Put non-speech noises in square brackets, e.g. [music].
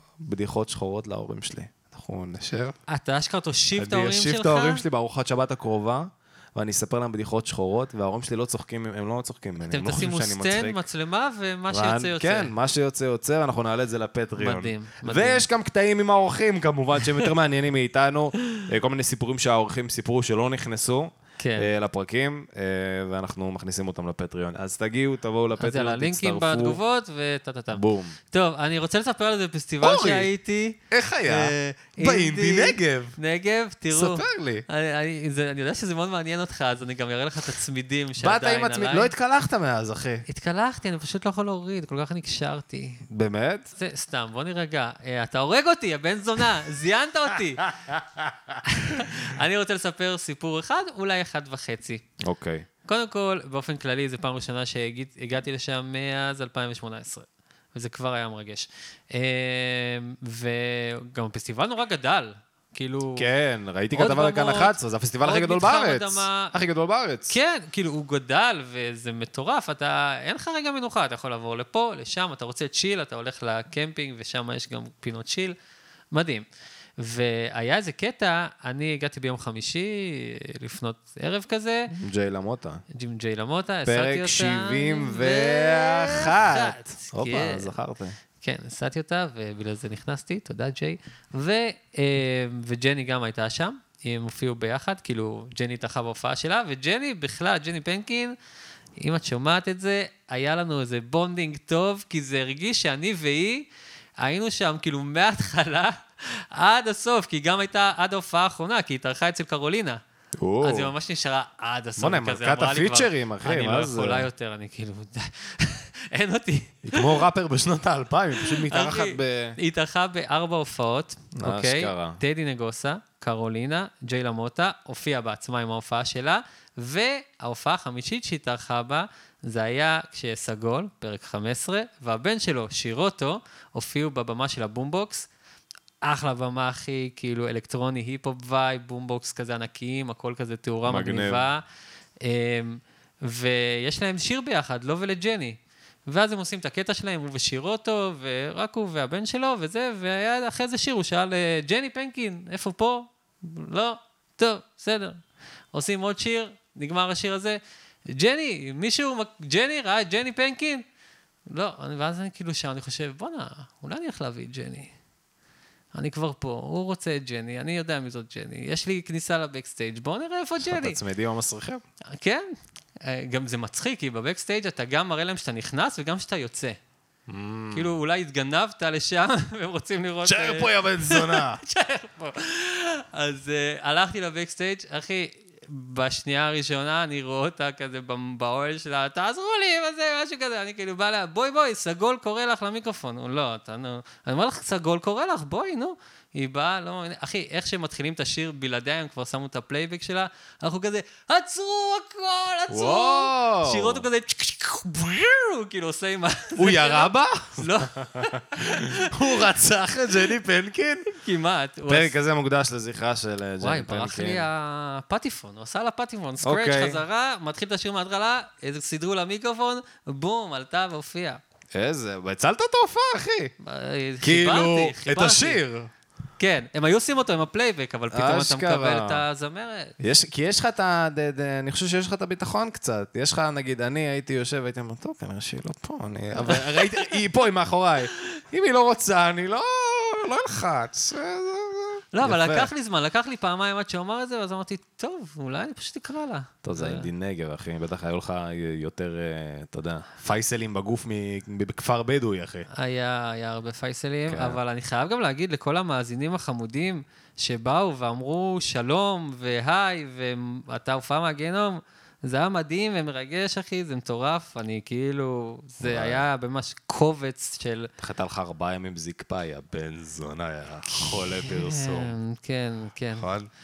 בדיחות שחורות להורים שלי. אנחנו נשב. אתה אשכרה תושיב את אני ההורים אשיב את שלך? ההורים שלי בארוחת שבת הקרובה, ואני אספר להם בדיחות שחורות, וההורים שלי לא צוחקים, הם לא צוחקים ממני, הם אתם לא חושבים תשימו שאני מצחיק. סטנד, מצלמה, ומה ואנ- שיוצא יוצא. כן, מה שיוצא יוצא, ואנחנו נעלה את זה לפטריון. מדהים, מדהים. ויש גם קטעים עם האורחים, כמובן, שהם יותר מעניינים מאיתנו. אה, כל מיני סיפורים שהאורחים סיפרו שלא נכנסו. כן. אה, לפרקים, אה, ואנחנו מכניסים אותם לפטריון. אז תגיעו, תבואו לפטריון, אז לא תצטרפו. יאללה, לינקים בתגובות וטה טה טה. בום. טוב, אני רוצה לספר על איזה פסטיבל אורי, שהייתי. איך היה? אה, באינדי נגב. נגב, תראו. ספר לי. אני, אני, זה, אני יודע שזה מאוד מעניין אותך, אז אני גם אראה לך את הצמידים באת שעדיין עם עליי. עצמי, לא התקלחת מאז, אחי. התקלחתי, אני פשוט לא יכול להוריד, כל כך נקשרתי. באמת? זה, סתם, בוא נירגע. אה, אתה הורג אותי, הבן זונה, [laughs] זיינת [laughs] אותי. אני רוצה לספר סיפור אחד, אולי אחד וחצי. אוקיי. קודם כל, באופן כללי, זו פעם ראשונה שהגעתי לשם מאז 2018. וזה כבר היה מרגש. אה, וגם הפסטיבל נורא גדל. כאילו... כן, ראיתי עוד כתבה לכאן במות, 11, זה הפסטיבל הכי עוד גדול מתחם בארץ. אדמה. הכי גדול בארץ. כן, כאילו, הוא גדל, וזה מטורף. אתה, אין לך רגע מנוחה, אתה יכול לעבור לפה, לשם, אתה רוצה צ'יל, אתה הולך לקמפינג, ושם יש גם פינות צ'יל. מדהים. והיה איזה קטע, אני הגעתי ביום חמישי, אה, לפנות ערב כזה, ג'יי למוטה. ג'ים ג'יי למוטה, הסעתי אותה. פרק 71. הופה, כן. זכרת. כן, הסעתי אותה, ובגלל זה נכנסתי, תודה ג'יי. ו, אה, וג'ני גם הייתה שם, הם הופיעו ביחד, כאילו, ג'ני התארחה בהופעה שלה, וג'ני בכלל, ג'ני פנקין, אם את שומעת את זה, היה לנו איזה בונדינג טוב, כי זה הרגיש שאני והיא היינו שם כאילו מההתחלה עד הסוף, כי היא גם הייתה עד ההופעה האחרונה, כי היא התארחה אצל קרולינה. או. אז היא ממש נשארה עד הסוף. בוא'נה, היא כזה מלכת אמרה לי כבר, הפיצ'רים, אחי, אני מה לא זה?" יכולה יותר, אני כאילו, [laughs] די. אין אותי. היא כמו ראפר בשנות האלפיים, היא פשוט מתארחת אחי, ב... היא התארחה בארבע הופעות, אה, אוקיי? אשכרה. טדי נגוסה, קרולינה, ג'יי למוטה, הופיעה בעצמה עם ההופעה שלה, וההופעה החמישית שהיא התארחה בה, זה היה כשסגול, פרק 15, והבן שלו, שירוטו, הופיעו בבמה של הבומבוקס. אחלה במה, אחי, כאילו אלקטרוני, היפ-הופ וייב, בומבוקס כזה ענקיים, הכל כזה תאורה מגניב. מגניבה. אמ, ויש להם שיר ביחד, לו ולג'ני. ואז הם עושים את הקטע שלהם, הוא ושיר אותו, ורק הוא והבן שלו, וזה, והיה אחרי זה שיר, הוא שאל, אה, ג'ני פנקין, איפה פה? לא, טוב, בסדר. עושים עוד שיר, נגמר השיר הזה. ג'ני, מישהו, מק- ג'ני ראה את ג'ני פנקין? לא, אני- ואז אני כאילו שם, אני חושב, בואנה, אולי אני הולך להביא את ג'ני. אני כבר פה, הוא רוצה את ג'ני, אני יודע מי זאת ג'ני, יש לי כניסה לבקסטייג', בואו נראה איפה ג'ני. תצמידים המסריחים. כן, אה, גם זה מצחיק, כי בבקסטייג' אתה גם מראה להם שאתה נכנס וגם שאתה יוצא. כאילו, אולי התגנבת לשם, [laughs] והם רוצים לראות... אה, יא בן [laughs] זונה. אז uh, הלכתי לבקסטייג', אחי, בשנייה הראשונה אני רואה אותה כזה במ- באוהל שלה, תעזרו לי, מה זה, משהו כזה, אני כאילו בא לה, בואי בואי, סגול קורא לך למיקרופון. הוא לא, אתה נו, אני אומר לך, סגול קורא לך, בואי, נו. היא באה, לא מאמינה, אחי, איך שהם מתחילים את השיר בלעדיה, הם כבר שמו את הפלייבק שלה, אנחנו כזה, עצרו הכל, עצרו. וואו. שירות הוא כזה, צ'ק, צ'ק, בואו, הוא כאילו עושה עם ה... הוא ירה בה? [laughs] לא, הוא רצח את ג'ני פנקין? כמעט. הוא פרק הזה מוקדש לזכרה של אה, וואי, ג'ני ברח לי פנקין. הפטיפון, הוא עשה לה פטיפון, סקרץ' אוקיי. חזרה, מתחיל את השיר מההתחלה, איזה- סידרו לה מיקרופון, בום, עלתה והופיעה. איזה, הצלת את ההופעה, אחי. אה, כאילו, חיברתי, את חיברתי. השיר. כן, הם היו עושים אותו עם הפלייבק, אבל פתאום אתה אשכרה. מקבל את הזמרת. יש, כי יש לך את ה... ד, ד, אני חושב שיש לך את הביטחון קצת. יש לך, נגיד, אני הייתי יושב, הייתי אומר, טוב, כנראה שהיא לא פה, אני... אבל [laughs] ראיתי, היא פה, היא מאחוריי. אם היא לא רוצה, אני לא... לא אלחץ. אה, זה- זה- לא, אבל יפה. לקח לי זמן, לקח לי פעמיים עד שהוא אמר את זה, ואז אמרתי, טוב, אולי אני פשוט אקרא לה. טוב, זה אינדי נגב, אחי, בטח היו לך יותר, אה, אתה יודע, פייסלים בגוף מ- בכפר בדואי, אחי. היה, היה הרבה פייסלים, כן. כן. אבל אני חייב גם להגיד לכל המאזינים החמודים שבאו ואמרו שלום והיי, ואתה הופעה מהגיהנום, זה היה מדהים ומרגש, אחי, זה מטורף. אני כאילו, זה היה ממש קובץ של... נחת לך ארבעה ימים זקפה, יא בן זונה, יא חולה פרסום. כן, כן. נכון?